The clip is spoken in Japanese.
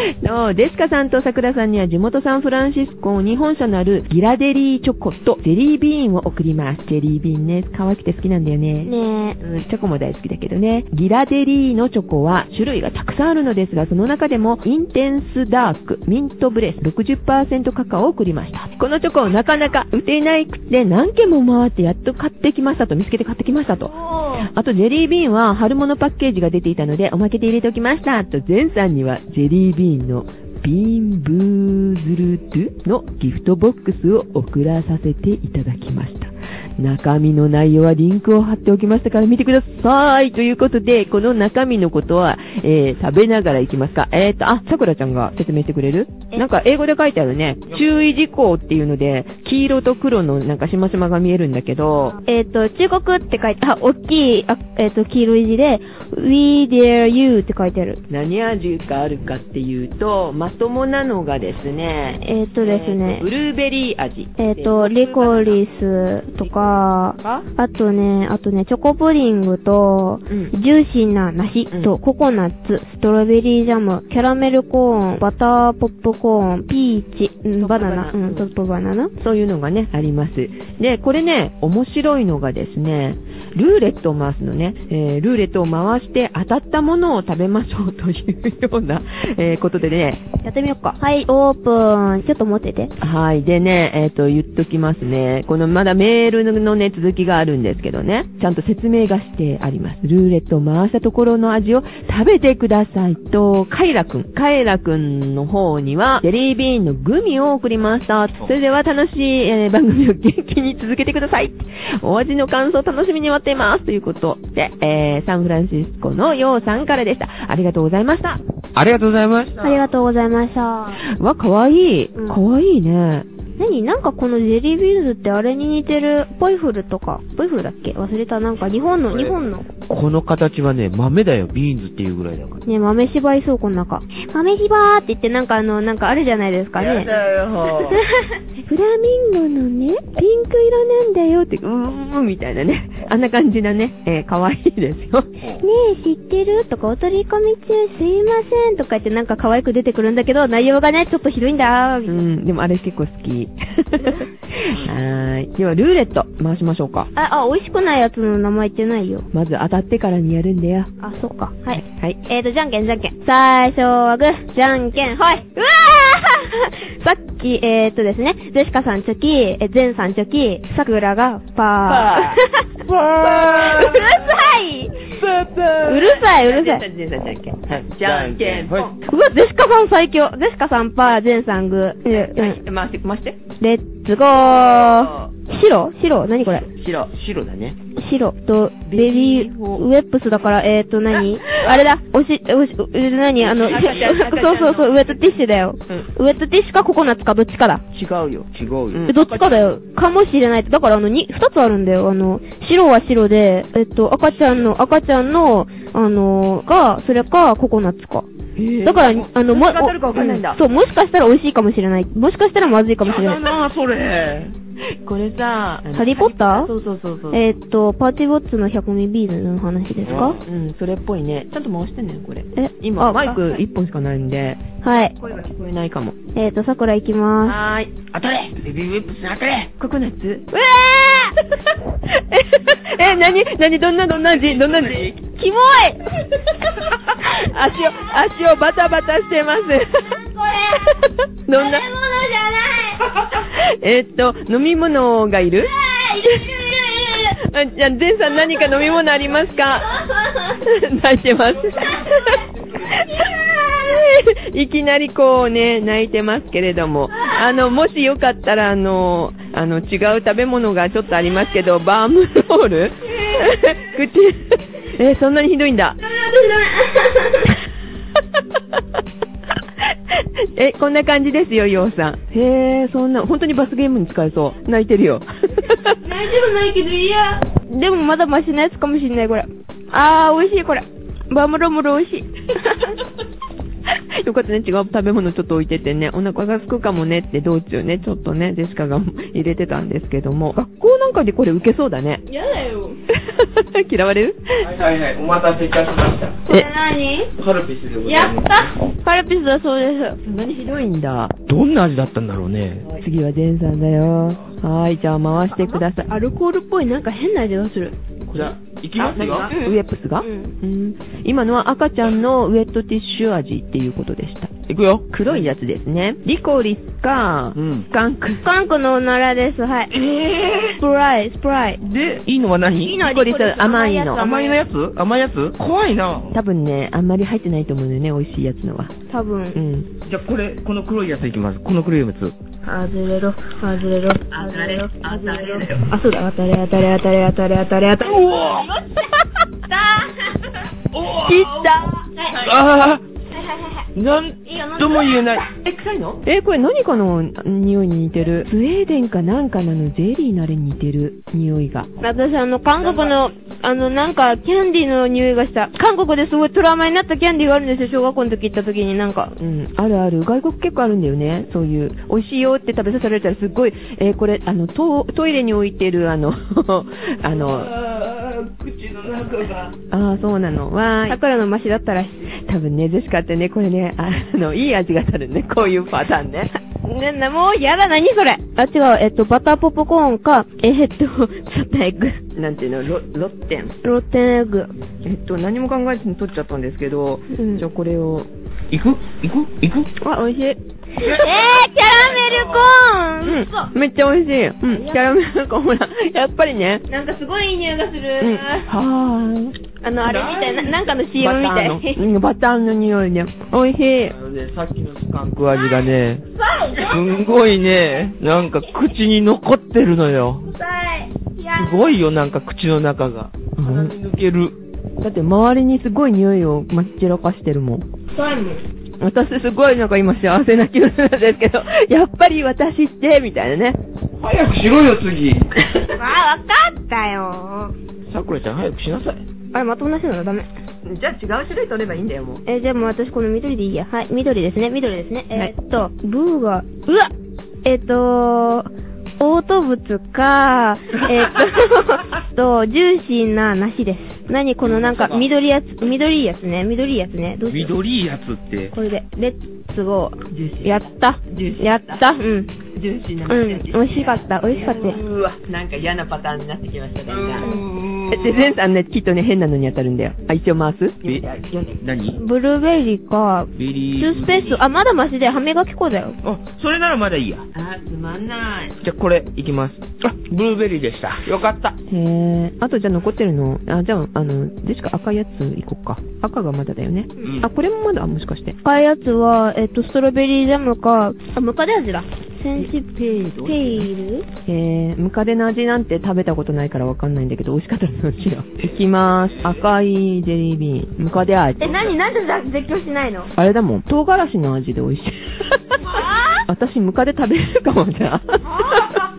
の、デシカさんと桜さんには地元サンフランシスコに本社のあるギラデリーチョコとゼリービーンを送ります。ゼリービーンね、可愛くて好きなんだよね。ねえ。うんチョコも大好きだけどね。ギラデリーのチョコは種類がたくさんあるのですが、その中でもインテンスダーク、ミントブレス、60%カカオを送りました。このチョコをなかなか売っていないくて何軒も回ってやっと買ってきましたと、見つけて買ってきましたと。あと、ジェリービーンは春物パッケージが出ていたので、おまけで入れておきました。と、前さんには、ジェリービーンの、ビーンブーズルドゥのギフトボックスを送らさせていただきました。中身の内容はリンクを貼っておきましたから見てくださいということで、この中身のことは、えー、食べながらいきますか。えーと、あ、さくらちゃんが説明してくれるえなんか英語で書いてあるね。注意事項っていうので、黄色と黒のなんかしましまが見えるんだけど、えっ、と、中国って書いて、あ、大きい、あえっ、と、黄色い字で、we, dear, you って書いてある。何味があるかっていうと、まともなのがですね、えっ、とですねえーと、ブルーベリー味。えっ、と、リコリスとか、かあとね、あとね、チョコプリングと、うんジューシーな梨と、うんココナッツ、ストロベリージャム、キャラメルコーン、バターポップコーン、ピーチ、うトんップバナナ、バナナうん、トップバナナ。そういうのがね、あります。で、これね、面白いのがですね、ルーレットを回すのね、えールーレットを回して当たったものを食べましょうというような、えーことでね、やってみよっか。はい、オープン。ちょっと持ってて。はい。でね、えっ、と、言っときますね。このまだメールのね、続きがあるんですけどね。ちゃんと説明がしてあります。ルーレットを回したところの味を食べてくださいと、カイラくん。カイラくんの方には、ゼリービーンのグミを送りました。それでは楽しい、えー番組を元気に続けてください。お味の感想を楽しみに待っています。ということで、えー、サンフランシスコのヨウさんからでした。ありがとうございました。ありがとうございました。ありがとうございました。わ、かわいい。うんかわいいね。何なんかこのジェリービーンズってあれに似てる、ポイフルとか、ポイフルだっけ忘れた。なんか日本の、これ日本の。この形はね、豆だよ。ビーンズっていうぐらいだから。ね、豆芝居倉庫の中。豆ひばーって言ってなんかあの、なんかあるじゃないですかね。よフラミンゴのね、ピンク色なんだよって、うーん、みたいなね。 あんな感じなね、えー、可愛いですよ。 ねえ、知ってるとか、お取り込み中すいませんとか言ってなんか可愛く出てくるんだけど、内容がね、ちょっとひどいんだー、みうたいん、でもあれ結構好 き。はーい。では、ルーレット、回しましょうか。な。あ、あ、美味しくないやつの名前言ってないよ。まず当たってからにやるんだよ。あ、そっか。はい。。はい。えーと、じゃんけんじゃんけん。最初はグー、じゃんけん、ほい。うわー さっき、えーとですね、ジェシカさんチョキ、え、ゼンさんチョキ、さくらがパ ー。わうるさいーうるさいうるさいじゃんけん。じゃんけんぽんうわ、ジェシカさん最強。ジェシカさんパー、ゼンさんグー。うんうん回して、回して。レッツゴー白白何これ白。白だね。白と、ベビーウェップスだから、えーと何、 あれだ、おし、おし、おえ何あの、赤ちゃん赤ちゃん そうそうそう、ウェットティッシュだよ。うん。ウェットティッシュかココナッツかどっちかだ。違うよ。違うよ。うんどっちかだよ。かもしれないって。だからあの、に、二つあるんだよ。あの、白は白で、えっと、赤ちゃんの、赤ちゃんの、あの、が、それか、ココナッツか。だから、あの、どっちが当たるかわかんないんだうそう、もしかしたら美味しいかもしれない。もしかしたらまずいかもしれない。なそれ。これさ、ハリーポッターそうそうそうそう。えーっと、パーティーボッツの100ミリビーズの話ですか、うん、それっぽいね。ちゃんと回してんねよ、これ。え、今、あマイク1本しかないんで、はい。声が聞こえないかも。えーっと、桜行きまはーい。当たれベビーウィップス当たれココナッツーす。うわ ーえ、なになにどんなどんな字どんな字キモい足を、足をバタバタしてます。これ どんな食べ物じゃない えーっと、飲み物がいるあーいるいるいるいるあじゃあ、ゼンさん何か飲み物あります か泣いてます。いきなりこうね、泣いてますけれども、あの、もしよかったら、あの、あの、違う食べ物がちょっとありますけど、バームロール口、え、そんなにひどいんだ。 え、こんな感じですよ、ようさん。へえ、そんな、本当にバスゲームに使えそう。泣いてるよ。大丈夫ないけど、いや。でもまだマシなやつかもしんない、これ。あー、美味しい、これ。バムロムロ美味しい。 よかったね、違う食べ物ちょっと置いててね、お腹が空くかもねって道中ね、ちょっとね、ジェシカが入れてたんですけども、学校なんかでこれ受けそうだね。嫌だよ。 嫌われるはいはいはい、お待たせいたしました。これ何カルピスでございやまっす。たカルピスだそうです。そんなにひどいんだ。どんな味だったんだろうね。次はジェンさんだよ。はーい、じゃあ回してください。アルコールっぽいなんか変な味がする。じゃあ、いきますよ。あウエップスが、うん今のは赤ちゃんのウェットティッシュ味っていうことでした。いくよ。黒いやつですね。リコリスか、うんスカンク。スカンクのおならです、はい。スプライ、スプライ。で、いいのは何いいのはリコリスリコリス甘いの甘いのやつ甘いやつ怖いな多分ね、あんまり入ってないと思うんだよね、美味しいやつのは。多分。うん。じゃあこれ、この黒いやついきます。この黒いやつ。あずれろ、あずれろ、あずれろ、あずれろ。あ、そうだ、当たれ当たれ当たれ当たれ当たれ当たれ。うわ切ったあーなんとも言えない。え、臭いのえ、これ何かの匂いに似てる。スウェーデンかなんかなのゼリーなれに似てる匂いが。私、あの、韓国の、あの、なんか、キャンディーの匂いがした。韓国ですごいトラウマになったキャンディーがあるんですよ、小学校の時行った時になんか。うん、あるある。外国結構あるんだよね。そういう。美味しいよって食べさせられたらすっごい、えーこれ、あの、トトイレに置いてる、あの、 あの、口の中が。ああ、そうなの。わーい。桜のマシだったらしい。多分ね、ジェシカってね、これね、あの、いい味がするね。こういうパターンね。ね、な、もう、やだ、何それ。あ、違う、えっと、バターポップコーンか、えっと、ちょっとエッ グ。なんていうの、ロロッテン。ロッテンエッグ。えっと、何も考えずに取っちゃったんですけど、うんじゃあこれを、いくいくいくわ、美味しい。えー、キャラメルコーン、めっちゃ美味しい。うん、キャラメルコーンほら、やっぱりね。なんかすごいいい匂いがする。うん。はーい。あの、あれみたいな、なんかの CM みたい。 バターの、うんバターの匂いね。美味しい。さっきのスカンク味がね、すんごいね、なんか口に残ってるのよ。すごいよ、なんか口の中が。鼻に抜ける。だって周りにすごい匂いをまき散らかしてるもん。私すごいなんか今幸せな気がするんですけど、 やっぱり私って、みたいなね。早くしろよ、次。あ、わかったよ。さくらちゃん早くしなさい。あれ、まともな人ならダメ。じゃあ違う種類取ればいいんだよ、もう。えーじゃあもう私この緑でいいや。はい、緑ですね、緑ですね。はいえーっと、ブーが、うわえーっと、嘔吐物か、えーっ と、と、ジューシーな梨です。何このなんか、緑やつ、緑いやつね、緑いやつね。どうしよう。緑いやつって。これで、レッツゴー。ジューシー。やった。ジューシー。やった。うん。ジューシーなう感ん。じ美だね味しかった。美味しかったよ。うわ、なんか嫌なパターンになってきましたね。で、ゼンさんね、きっとね、変なのに当たるんだよ。あ、一応回すえ何ブルーベリーか、ベツリースペース、あ、まだマシで歯磨き粉だよ。あ、それならまだいいや。あー、つまんない。じゃあこれ、いきます。あ、ブルーベリーでした。よかった。へえ。あとじゃあ残ってるの、あ、じゃあ、あの、でしか赤いやついこっか。赤がまだだよね。うんあ、これもまだ、もしかして。赤いやつは、えっと、ストロベリージャムか、あ、ムカデ味だ。センシペイドペイルえー、ムカデの味なんて食べたことないからわかんないんだけど、美味しかったらどうしよう。いきまーす。赤いジェリービーン。ムカデ味。え、なになんで絶叫しないのあれだもん。唐辛子の味で美味しい。私、ムカデ食べれるかもじゃあ。